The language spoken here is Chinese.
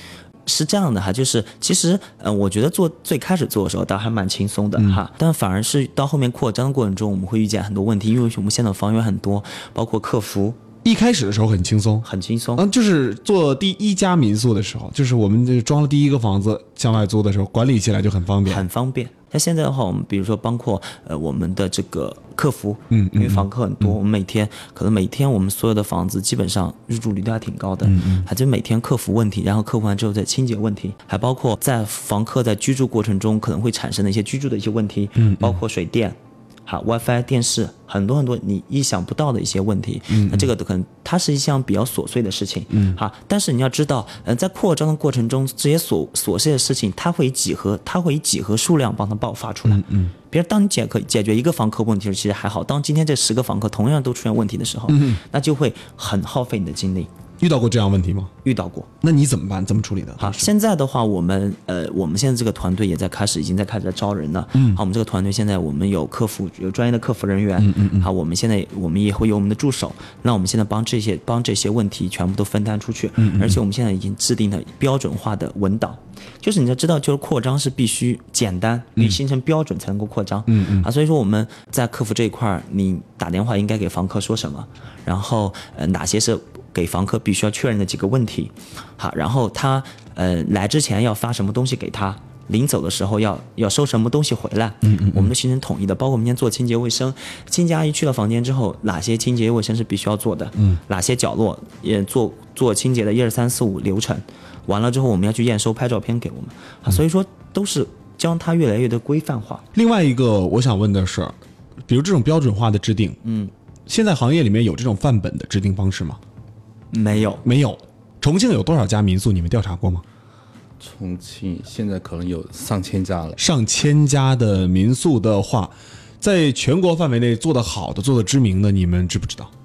是这样的哈，就是其实呃，我觉得做最开始做的时候倒还蛮轻松的哈，但反而是到后面扩张的过程中，我们会遇见很多问题，因为我们现在房源很多，包括客服一开始的时候很轻松，很轻松。嗯，就是做第一家民宿的时候，就是我们这装了第一个房子向外租的时候，管理起来就很方便，很方便。那现在的话，我们比如说包括呃我们的这个客服，嗯，因为房客很多，我们每天可能每天我们所有的房子基本上入住率都还挺高的，嗯嗯，还就每天客服问题，然后客服完之后再清洁问题，还包括在房客在居住过程中可能会产生的一些居住的一些问题，嗯，包括水电。好，WiFi、电视，很多很多你意想不到的一些问题。嗯，那这个可能它是一项比较琐碎的事情。嗯，好，但是你要知道，呃，在扩张的过程中，这些琐琐碎的事情，它会以几何，它会以几何数量帮它爆发出来。嗯，比如当你解可解决一个房客问题的时候，其实还好；当今天这十个房客同样都出现问题的时候，嗯，那就会很耗费你的精力。遇到过这样问题吗？遇到过，那你怎么办？怎么处理的？好，现在的话，我们呃，我们现在这个团队也在开始，已经在开始在招人了。嗯，好，我们这个团队现在我们有客服，有专业的客服人员。嗯嗯好，我们现在我们也会有我们的助手。那我们现在帮这些帮这些问题全部都分担出去。嗯而且我们现在已经制定了标准化的文档，就是你要知道，就是扩张是必须简单，你形成标准才能够扩张。嗯嗯。啊，所以说我们在客服这一块儿，你打电话应该给房客说什么，然后呃哪些是给房客必须要确认的几个问题，好，然后他呃来之前要发什么东西给他，临走的时候要要收什么东西回来，嗯嗯，我们都形成统一的，包括我们今天做清洁卫生，清洁阿姨去了房间之后，哪些清洁卫生是必须要做的，嗯，哪些角落也做做清洁的一二三四五流程，完了之后我们要去验收拍照片给我们，啊，所以说都是将它越来越的规范化，另外一个我想问的是，比如这种标准化的制定，嗯，现在行业里面有这种范本的制定方式吗？没有，没有。重庆有多少家民宿？你们调查过吗？重庆现在可能有上千家了。上千家的民宿的话，在全国范围内做得好的、做得知名的，你们知不知道？